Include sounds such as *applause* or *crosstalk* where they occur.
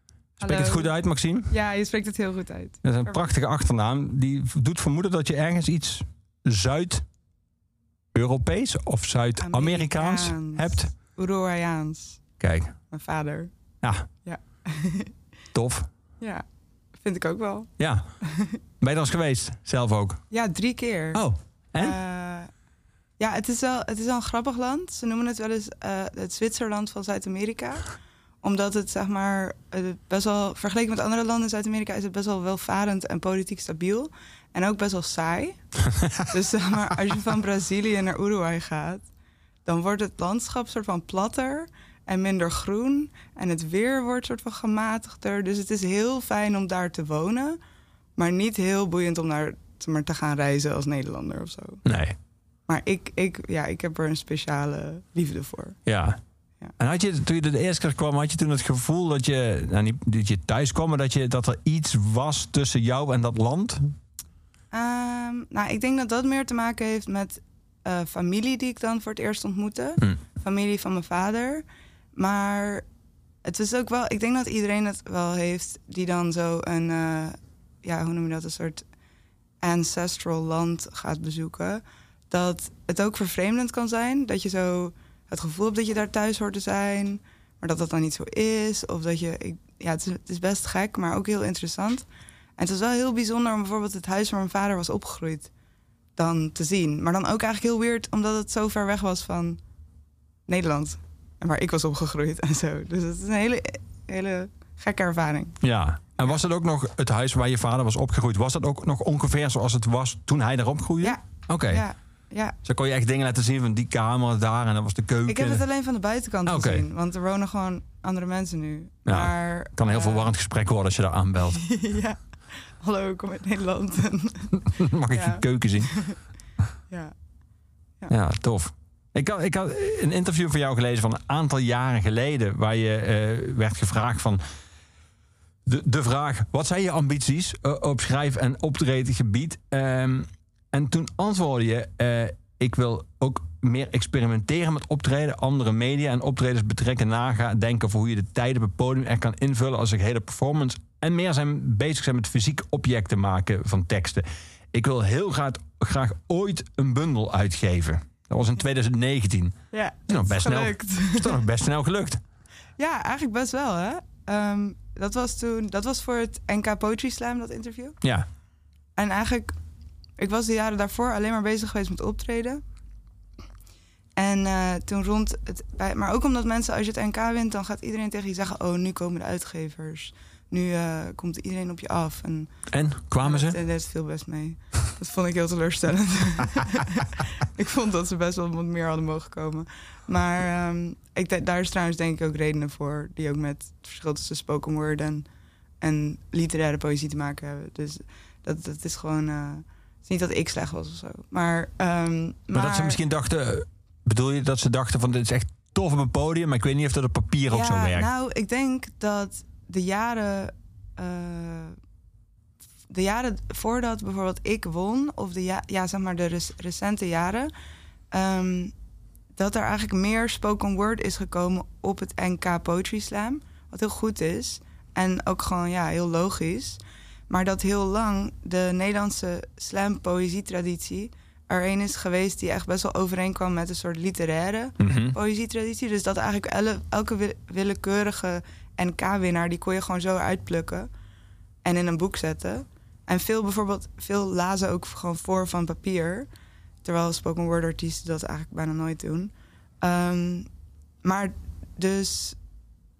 Spreek het goed uit, Maxime? Ja, je spreekt het heel goed uit. Dat is een prachtige achternaam. Die doet vermoeden dat je ergens iets Zuid-Europees of Zuid-Amerikaans Amerikaans. hebt. Uruguayaans. Kijk, Mijn vader. ja, Ja. tof. ja, vind ik ook wel. Ja. Ben je eens geweest? Zelf ook? Ja, drie keer. Oh, en? Eh, ja, het is, wel, het is wel een grappig land. Ze noemen het wel eens eh, het Zwitserland van Zuid-Amerika. Omdat het, zeg maar, eh, best wel... Vergeleken met andere landen in Zuid-Amerika... is het best wel welvarend en politiek stabiel. En ook best wel saai. *laughs* dus zeg maar, als je van Brazilië naar Uruguay gaat... dan wordt het landschap soort van platter en minder groen. En het weer wordt soort van gematigder. Dus het is heel fijn om daar te wonen... maar niet heel boeiend om daar zeg maar, te gaan reizen als Nederlander of zo. nee. Maar ik, ik, ja, ik heb er een speciale liefde voor. Ja. Ja. En had je, toen je de eerste keer kwam, had je toen het gevoel dat je, nou niet dat je thuis kwam, maar dat, je, dat er iets was tussen jou en dat land? Ehm, nou, ik denk dat dat meer te maken heeft met eh, familie die ik dan voor het eerst ontmoette. Hm. Familie van mijn vader. Maar het is ook wel, ik denk dat iedereen het wel heeft die dan zo een, eh, ja, hoe noem je dat, een soort ancestral land gaat bezoeken. Dat het ook vervreemdend kan zijn. Dat je zo het gevoel hebt dat je daar thuis hoort te zijn. Maar dat dat dan niet zo is. Of dat je, ik, ja, het is, het is best gek, maar ook heel interessant. En het was wel heel bijzonder om bijvoorbeeld het huis waar mijn vader was opgegroeid dan te zien. Maar dan ook eigenlijk heel weird, omdat het zo ver weg was van Nederland. En waar ik was opgegroeid en zo. Dus het is een hele, hele gekke ervaring. Ja. En was het ook nog het huis waar je vader was opgegroeid? Was dat ook nog ongeveer zoals het was toen hij daar opgroeide? Ja. Oké. Ja, ja. Zo kon je echt dingen laten zien van die kamer daar en dat was de keuken. Ik heb het alleen van de buitenkant gezien. Want er wonen gewoon andere mensen nu. Ja, maar, kan een heel eh, verwarrend gesprek worden als je daar aanbelt. *laughs* ja. Hallo, kom uit Nederland. *laughs* Mag ik Ja. je keuken zien? *laughs* ja. Ja, tof. Ik had, ik had een interview van jou gelezen van een aantal jaren geleden... waar je eh, werd gevraagd van... De, de vraag, wat zijn je ambities eh, op schrijf- en optredengebied? Ehm en toen antwoordde je... eh, ik wil ook meer experimenteren met optreden... andere media en optredens betrekken, nagaan... denken over hoe je de tijden op het podium er kan invullen... als een hele performance... en meer zijn bezig zijn met fysiek objecten maken van teksten. Ik wil heel graag, graag ooit een bundel uitgeven. Dat was in 2019. Ja, is nog best snel. gelukt. Dat is toch nog best snel gelukt. Ja, eigenlijk best wel, hè? Ehm, dat was toen, dat was voor het NK Poetry Slam, dat interview. Ja. En eigenlijk, ik was de jaren daarvoor alleen maar bezig geweest met optreden. En eh, toen rond het. bij- Maar ook omdat mensen, als je het NK wint, dan gaat iedereen tegen je zeggen: Oh, nu komen de uitgevers. Nu eh, komt iedereen op je af. En En, kwamen ze? dat, dat viel best mee. Dat vond ik heel teleurstellend. *laughs* ik vond dat ze best wel wat meer hadden mogen komen. Maar ehm, ik, daar is trouwens denk ik ook redenen voor... die ook met het verschil tussen spoken word en, en literaire poëzie te maken hebben. Dus dat, dat is gewoon... eh, het is niet dat ik slecht was of zo. Maar, ehm, maar, Maar dat ze misschien dachten... Bedoel je dat ze dachten van dit is echt tof op een podium... maar ik weet niet of dat op papier ook zo werkt. Nou, ik denk dat de jaren. eh, de jaren voordat bijvoorbeeld ik won, of de, ja, ja, zeg maar de rec- recente jaren. ehm, dat er eigenlijk meer spoken word is gekomen op het NK Poetry Slam. Wat heel goed is. En ook gewoon ja, heel logisch. Maar dat heel lang de Nederlandse slam poëzietraditie er een is geweest die echt best wel overeenkwam met een soort literaire Mhm. poëzietraditie. Dus dat eigenlijk elke wi- willekeurige NK-winnaar... die kon je gewoon zo uitplukken en in een boek zetten. En veel bijvoorbeeld, veel lazen ook gewoon voor van papier. Terwijl spoken word artiesten dat eigenlijk bijna nooit doen. Ehm, maar dus,